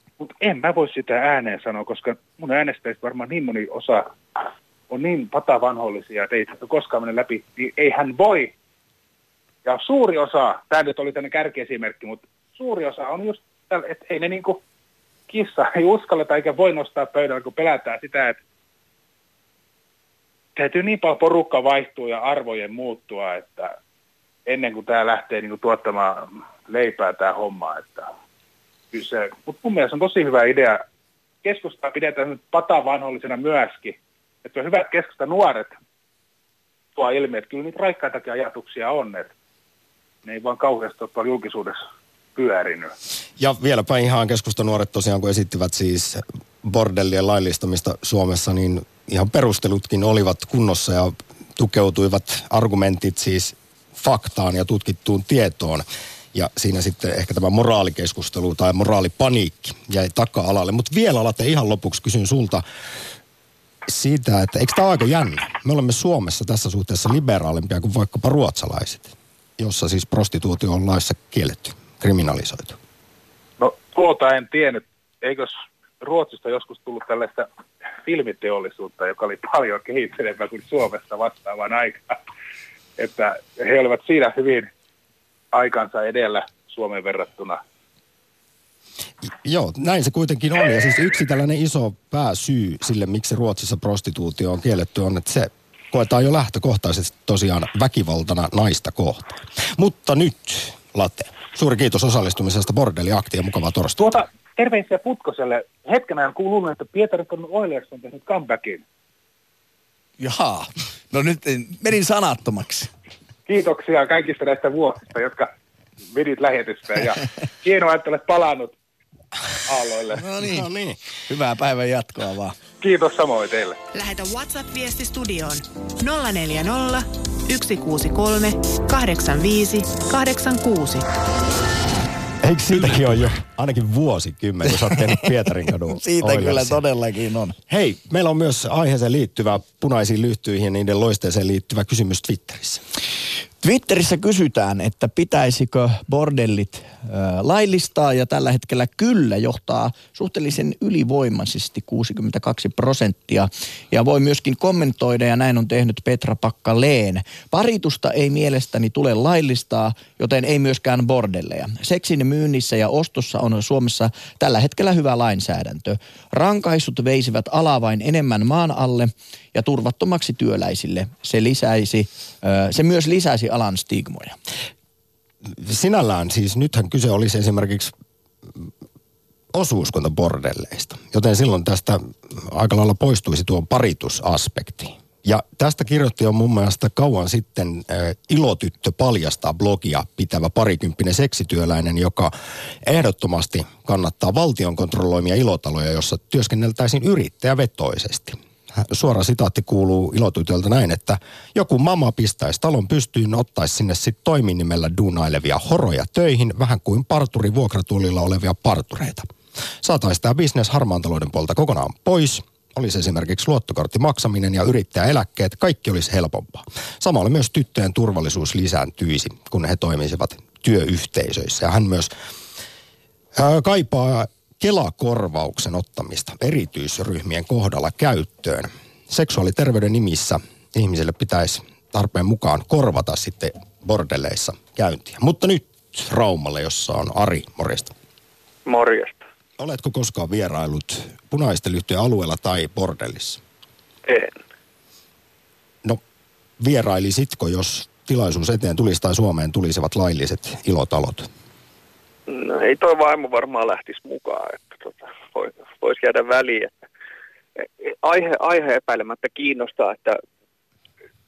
Mutta en mä voi sitä ääneen sanoa, koska mun äänestäjistä varmaan niin moni osa on niin patavanhollisia, että ei tästä koskaan mene läpi, niin ei hän voi. Ja suuri osa, tämä nyt oli tänne kärkiesimerkki, mutta suuri osa on just, että ei ne niinku kissa ei uskalleta eikä voi nostaa pöydällä, kun pelätään sitä, että täytyy niin paljon porukka vaihtua ja arvojen muuttua, että ennen kuin tämä lähtee niin kuin tuottamaan leipää tämä homma, että kyse. Mutta mun mielestä on tosi hyvä idea. Keskustaa pidetään nyt patavanhollisena myöskin. Että on hyvät keskusta nuoret tuo ilmi, että kyllä niitä raikkaitakin ajatuksia on, että ne ei vaan kauheasti ole julkisuudessa pyörinyt. Ja vieläpä ihan keskusta nuoret tosiaan, kun esittivät siis bordellien laillistamista Suomessa, niin ihan perustelutkin olivat kunnossa ja tukeutuivat argumentit siis faktaan ja tutkittuun tietoon. Ja siinä sitten ehkä tämä moraalikeskustelu tai moraalipaniikki jäi taka-alalle. Mutta vielä Late ihan lopuksi kysyn sulta siitä, että eikö tämä aika jännä? Me olemme Suomessa tässä suhteessa liberaalimpia kuin vaikkapa ruotsalaiset, jossa siis prostituutio on laissa kielletty, kriminalisoitu. No tuota en tiennyt. Eikös Ruotsista joskus tullut tällaista filmiteollisuutta, joka oli paljon kehittyneempää kuin Suomessa vastaavaan aikaan. Että he olivat siinä hyvin aikansa edellä Suomen verrattuna. Joo, näin se kuitenkin on. Ja siis yksi tällainen iso pääsyy sille, miksi Ruotsissa prostituutio on kielletty, on, että se koetaan jo lähtökohtaisesti tosiaan väkivaltana naista kohtaan. Mutta nyt, Latte, suuri kiitos osallistumisesta Bordelli-aktiin ja mukavaa torstaita. Tuota, terveisiä Putkoselle. Hetken ajan kuuluu, että Pietari Oilers on tehnyt comebackin. Jaha, no nyt menin sanattomaksi kiitoksia kaikista näistä vuosista, jotka vedit lähetystä ja hienoa, että olet palannut aalloille. No niin, no niin. hyvää päivän jatkoa vaan. Kiitos samoin teille. Lähetä WhatsApp-viesti studioon 040 163 85 86. Eikö siitäkin ole jo ainakin vuosikymmen, kun sä oot tehnyt Pietarin kadun Siitä Oilersin. kyllä todellakin on. Hei, meillä on myös aiheeseen liittyvä punaisiin lyhtyihin ja niiden loisteeseen liittyvä kysymys Twitterissä. Twitterissä kysytään, että pitäisikö bordellit ö, laillistaa ja tällä hetkellä kyllä johtaa suhteellisen ylivoimaisesti 62 prosenttia. Ja voi myöskin kommentoida ja näin on tehnyt Petra Pakkaleen. Paritusta ei mielestäni tule laillistaa, joten ei myöskään bordelleja. Seksin myynnissä ja ostossa on Suomessa tällä hetkellä hyvä lainsäädäntö. Rankaisut veisivät alaa vain enemmän maan alle ja turvattomaksi työläisille. Se lisäisi, se myös lisäisi alan stigmoja. Sinällään siis nythän kyse olisi esimerkiksi osuuskuntabordelleista, joten silloin tästä aika lailla poistuisi tuo paritusaspekti. Ja tästä kirjoitti jo mun mielestä kauan sitten äh, Ilotyttö paljastaa blogia pitävä parikymppinen seksityöläinen, joka ehdottomasti kannattaa valtion kontrolloimia ilotaloja, jossa työskenneltäisiin yrittäjävetoisesti suora sitaatti kuuluu ilotytöltä näin, että joku mama pistäisi talon pystyyn, ottaisi sinne sitten toiminimellä duunailevia horoja töihin, vähän kuin parturi vuokratuolilla olevia partureita. Saataisiin tämä bisnes harmaan talouden puolta kokonaan pois olisi esimerkiksi luottokorttimaksaminen ja yrittäjäeläkkeet, kaikki olisi helpompaa. Samalla myös tyttöjen turvallisuus lisääntyisi, kun he toimisivat työyhteisöissä. Ja hän myös kaipaa Kelakorvauksen ottamista erityisryhmien kohdalla käyttöön. Seksuaaliterveyden nimissä ihmisille pitäisi tarpeen mukaan korvata sitten bordelleissa käyntiä. Mutta nyt Raumalle, jossa on Ari, morjesta. Morjesta. Oletko koskaan vierailut punaisten lyhtyjen alueella tai bordellissa? En. No, vierailisitko, jos tilaisuus eteen tulisi tai Suomeen tulisivat lailliset ilotalot? No ei toi vaimo varmaan lähtisi mukaan, että tota, voi, voisi jäädä väliin. Että, aihe, aihe epäilemättä kiinnostaa, että